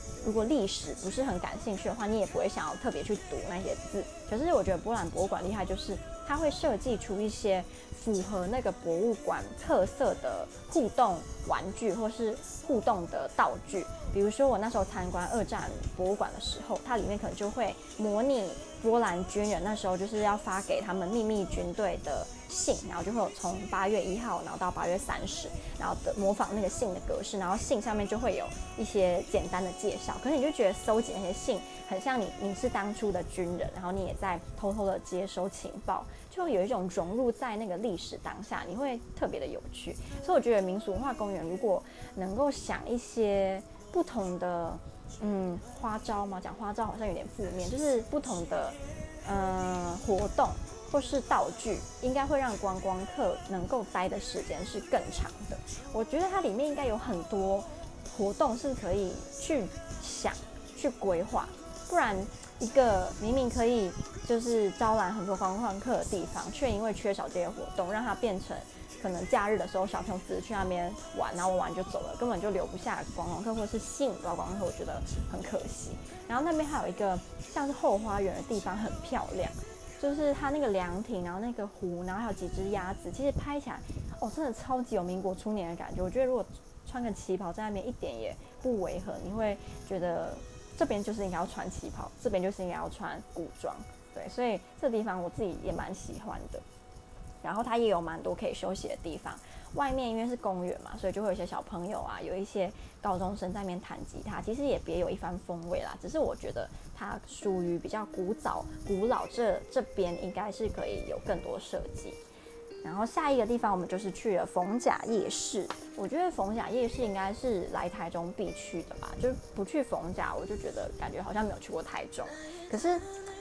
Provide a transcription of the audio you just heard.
如果历史不是很感兴趣的话，你也不会想要特别去读那些字。可是我觉得波兰博物馆厉害，就是它会设计出一些。符合那个博物馆特色的互动玩具，或是互动的道具，比如说我那时候参观二战博物馆的时候，它里面可能就会模拟波兰军人那时候就是要发给他们秘密军队的信，然后就会有从八月一号然后到八月三十，然后的模仿那个信的格式，然后信上面就会有一些简单的介绍，可是你就觉得搜集那些信很像你你是当初的军人，然后你也在偷偷的接收情报。就有一种融入在那个历史当下，你会特别的有趣。所以我觉得民俗文化公园如果能够想一些不同的嗯花招嘛，讲花招好像有点负面，就是不同的嗯活动或是道具，应该会让观光客能够待的时间是更长的。我觉得它里面应该有很多活动是可以去想去规划，不然。一个明明可以就是招揽很多观光客的地方，却因为缺少这些活动，让它变成可能假日的时候小朋友只是去那边玩，然后玩完就走了，根本就留不下观光客，或者是吸引不到观光客，我觉得很可惜。然后那边还有一个像是后花园的地方，很漂亮，就是它那个凉亭，然后那个湖，然后还有几只鸭子，其实拍起来哦，真的超级有民国初年的感觉。我觉得如果穿个旗袍在那边，一点也不违和，你会觉得。这边就是应该要穿旗袍，这边就是应该要穿古装，对，所以这地方我自己也蛮喜欢的。然后它也有蛮多可以休息的地方，外面因为是公园嘛，所以就会有一些小朋友啊，有一些高中生在那边弹吉他，其实也别有一番风味啦。只是我觉得它属于比较古早、古老，这这边应该是可以有更多设计。然后下一个地方我们就是去了逢甲夜市，我觉得逢甲夜市应该是来台中必去的吧，就不去逢甲，我就觉得感觉好像没有去过台中。可是